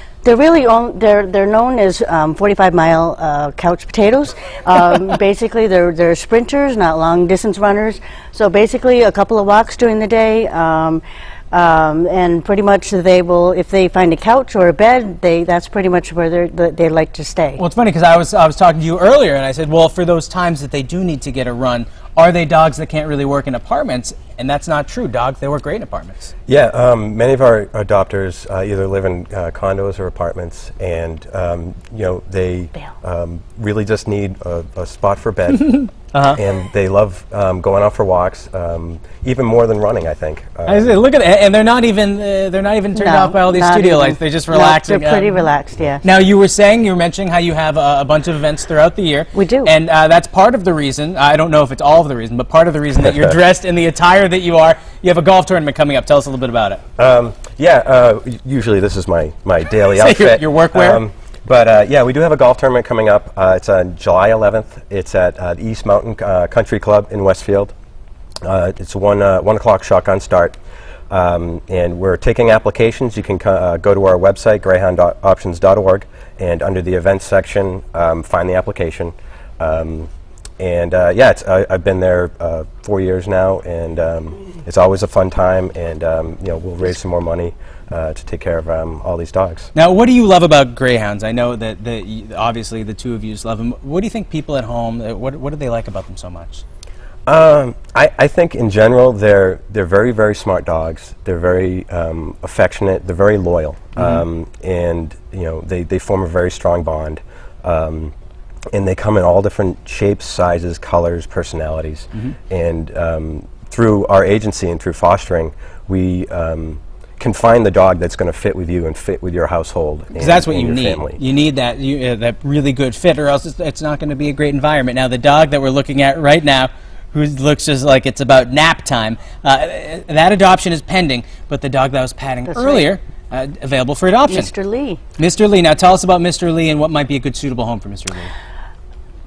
They're really on, they're they're known as um, 45 mile uh, couch potatoes. Um, basically, they're they're sprinters, not long distance runners. So basically, a couple of walks during the day. Um, um, and pretty much they will, if they find a couch or a bed, they that's pretty much where they're, th- they like to stay. Well, it's funny because I was I was talking to you earlier, and I said, well, for those times that they do need to get a run, are they dogs that can't really work in apartments? And that's not true. Dogs they work great in apartments. Yeah, um, many of our adopters uh, either live in uh, condos or apartments, and um, you know they um, really just need a, a spot for bed, and they love um, going out for walks, um, even more than running. I think. I Um, said, look at it, and they're not even uh, they're not even turned No, off by all these studio even. lights. They're just No, they're pretty um, relaxed, yeah. Now you were saying you were mentioning how you have a, a bunch of events throughout the year. We do. and uh, that's part of the reason. I don't know if it's all of the reason, but part of the reason that you're dressed in the attire that you are. You have a golf tournament coming up. Tell us a little bit about it. Um, yeah, uh, usually this is my, my daily So your- outfit. your workwear? But uh, yeah, we do have a golf tournament coming up. Uh, it's on July 11th. It's at uh, the East Mountain uh, Country Club in Westfield. Uh, it's one uh, one o'clock shotgun start, um, and we're taking applications. You can uh, go to our website greyhoundoptions.org, and under the events section, um, find the application. Um, and uh, yeah, it's, I, I've been there uh, four years now, and um, it's always a fun time. And um, you know, we'll raise some more money uh, to take care of um, all these dogs. Now, what do you love about greyhounds? I know that, that obviously the two of you love them. What do you think people at home? Uh, what what do they like about them so much? Um, I, I think in general they're they're very very smart dogs. They're very um, affectionate. They're very loyal, um, and you know they, they form a very strong bond. And they come in all different shapes, sizes, colors, personalities. And um, through our agency and through fostering, we um, can find the dog that's going to fit with you and fit with your household. Because that's what and you your need. Family. You need that you, uh, that really good fit, or else it's, it's not going to be a great environment. Now, the dog that we're looking at right now, who looks just like it's about nap time, uh, that adoption is pending. But the dog that I was patting That's earlier, uh, available for adoption. Mr. Lee. Mr. Lee. Now, tell us about Mr. Lee and what might be a good suitable home for Mr. Lee.